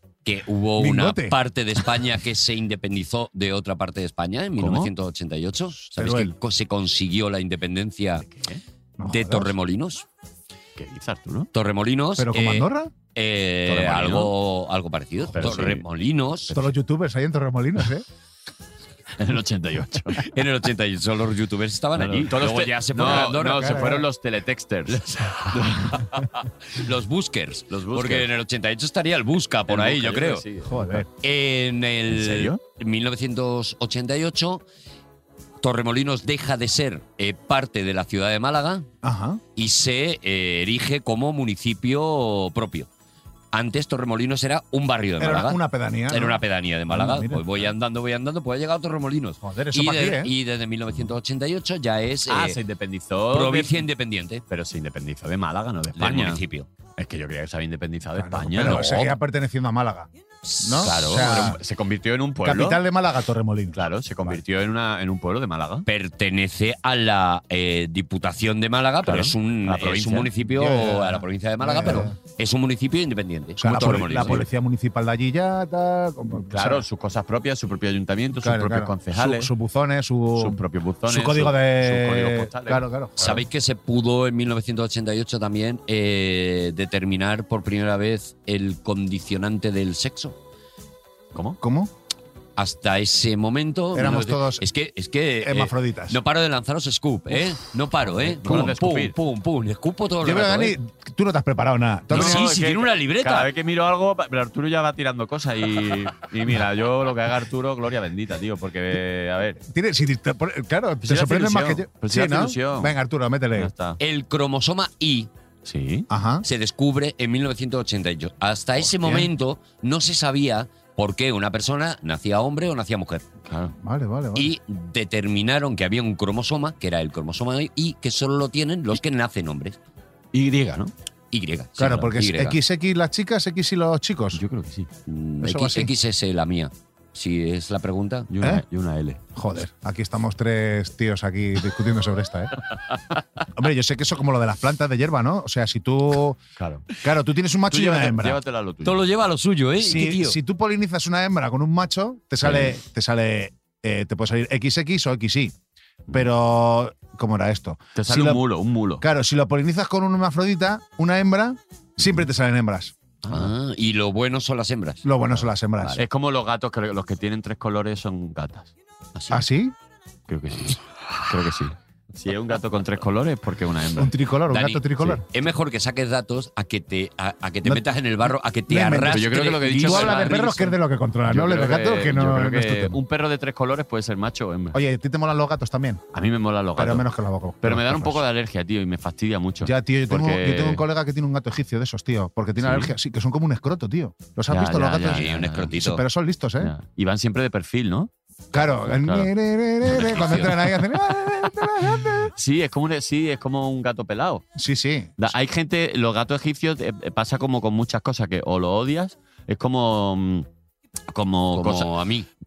que hubo una Lingote. parte de España que se independizó de otra parte de España en ¿Cómo? 1988? ¿Sabéis Teruel. que co- se consiguió la independencia No de jodas. Torremolinos? ¿Qué dices, Arturo? Torremolinos. ¿Pero como eh, Andorra? eh, ¿Torremolinos? algo, algo parecido. Pero sí. Torremolinos. Todos los youtubers ahí en Torremolinos, ¿eh? en el 88. En el 88 los youtubers estaban No, no, allí. todos Luego te- ya se no, fueron a Andorra. no, se claro. fueron los teletexters. Los buskers. Los buskers. Porque en el 88 estaría el busca por El ahí, Busca, yo creo. que sí. Joder. En el ¿En serio? 1988, Torremolinos deja de ser eh, parte de la ciudad de Málaga Ajá. y se eh, erige como municipio propio. Antes Torremolinos era un barrio de Era Málaga. una, una pedanía. Era ¿no? una pedanía de Málaga. Ah, mira. pues voy andando, voy andando, pues ha llegado Torremolinos. Joder, eso Y, para de- aquí, ¿eh? y desde 1988 ya es Ah, eh, se independizó. provincia independiente Pero se independizó de Málaga, no de del España. municipio. Es que yo creía que se había independizado de Claro, España. Pero no. seguía perteneciendo a Málaga. ¿no? Claro, O sea, era un- se convirtió en un pueblo. Capital de Málaga, Torremolinos. Claro, se convirtió en, una, en un pueblo de Málaga. Pertenece a la eh, Diputación de Málaga, Claro, pero es un, a la es provincia. un municipio, Ya, ya, ya. a la provincia de Málaga, Ya, ya, pero es un municipio independiente. O sea, como la, poli- Torremolinos. la policía municipal de allí ya tal, como- Claro, o sea, sus cosas propias, su propio ayuntamiento, sus claro, propios claro. concejales, Su- sus buzones, su, sus propios buzones, su código su- de. sus códigos postales. Claro, claro. Sabéis que se pudo en 1988 también eh, determinar por primera vez el condicionante del sexo. ¿Cómo? ¿Cómo? Hasta ese momento. Éramos 19- todos Es que. Es que eh, Hermafroditas. no paro de lanzaros scoop, ¿eh? No paro, ¿eh? no Pum, paro de pum, escupir. pum, pum. Escupo todo Yo lo creo, rato, Dani, ¿eh? tú no te has preparado nada. Tú has No, venido- sí, sí, que- tiene una Cada libreta. vez que miro algo, pero Arturo ya va tirando cosas y, y mira, yo lo que haga Arturo, gloria bendita, tío, porque, a ver, tiene- si te- por- claro, si te hace sorprende más que ilusión. yo. Pero si hace ilusión. Venga, Arturo, ya métele. está. El cromosoma I Sí. Ajá. se descubre en 1988. Hasta ese Hostia. momento no se sabía por qué una persona nacía hombre o nacía mujer. Claro. Vale, vale, vale. Y determinaron que había un cromosoma, que era el cromosoma Y, que solo lo tienen los que nacen hombres. Y, ¿no? Y. sí, claro, porque es Y. XX las chicas, X y los chicos. Yo creo que sí. Mm, eso va X, así. XS la mía. Si es la pregunta. Y una, ¿Eh? y una L. Joder, aquí estamos tres tíos aquí discutiendo sobre esta, ¿eh? Hombre, yo sé que eso es como lo de las plantas de hierba, ¿no? O sea, si tú. Claro. Claro, tú tienes un macho Tú y una llévate- hembra. llévatela a lo tuyo. Todo lo lleva a lo suyo, ¿eh? ¿Qué Si, tío? si tú polinizas una hembra con un macho, te sale. Te sale. eh, te puede salir XX o XY. Mm. Pero. ¿Cómo era esto? Te Si sale lo- un mulo, un mulo. Claro, si lo polinizas con una hermafrodita, una hembra, siempre te salen hembras. Ah, y lo bueno son las hembras. Lo bueno son las hembras. Es como los gatos, que los que tienen tres colores son gatas. Así. ¿Ah, sí? Creo que sí. Creo que sí. Si es un gato con tres colores, porque es una hembra. Un tricolor, un Dani, gato tricolor. Es mejor que saques datos a que te, a, a que te No- metas en el barro, a que te No inventes. arrastres. Pero yo creo que lo que he dicho Tú Sí, hablas de Barry perros, que es de lo que controlas, Yo Ah, no hables de creo gatos, que, yo no, creo no es tu que tema. Un perro de tres colores puede ser macho o hembra. Oye, ¿a ti te molan los gatos también? a mí me molan los Pero gatos. menos que los gatos. pero me dan un poco de alergia, tío, y me fastidia mucho. Ya, tío, yo tengo, Porque- yo tengo un colega que tiene un gato egipcio de esos, tío, porque tiene ¿Sí? alergia. Sí, que son como un escroto, tío. ¿Los has Ya, visto ya, los gatos? ya, ya, Sí, un ya. escrotito. Pero son listos, ¿eh? Ya. Y van siempre de perfil, ¿no? Claro. el Claro. re, re, re, re, Cuando entran ahí hacen… "Ah, Sí, es como un, e- sí, es como un gato pelado. Sí, sí. Da- Hay gente, los gatos egipcios eh, pasa como con muchas cosas que o lo odias, es como mm, como, Como cosa- a mí.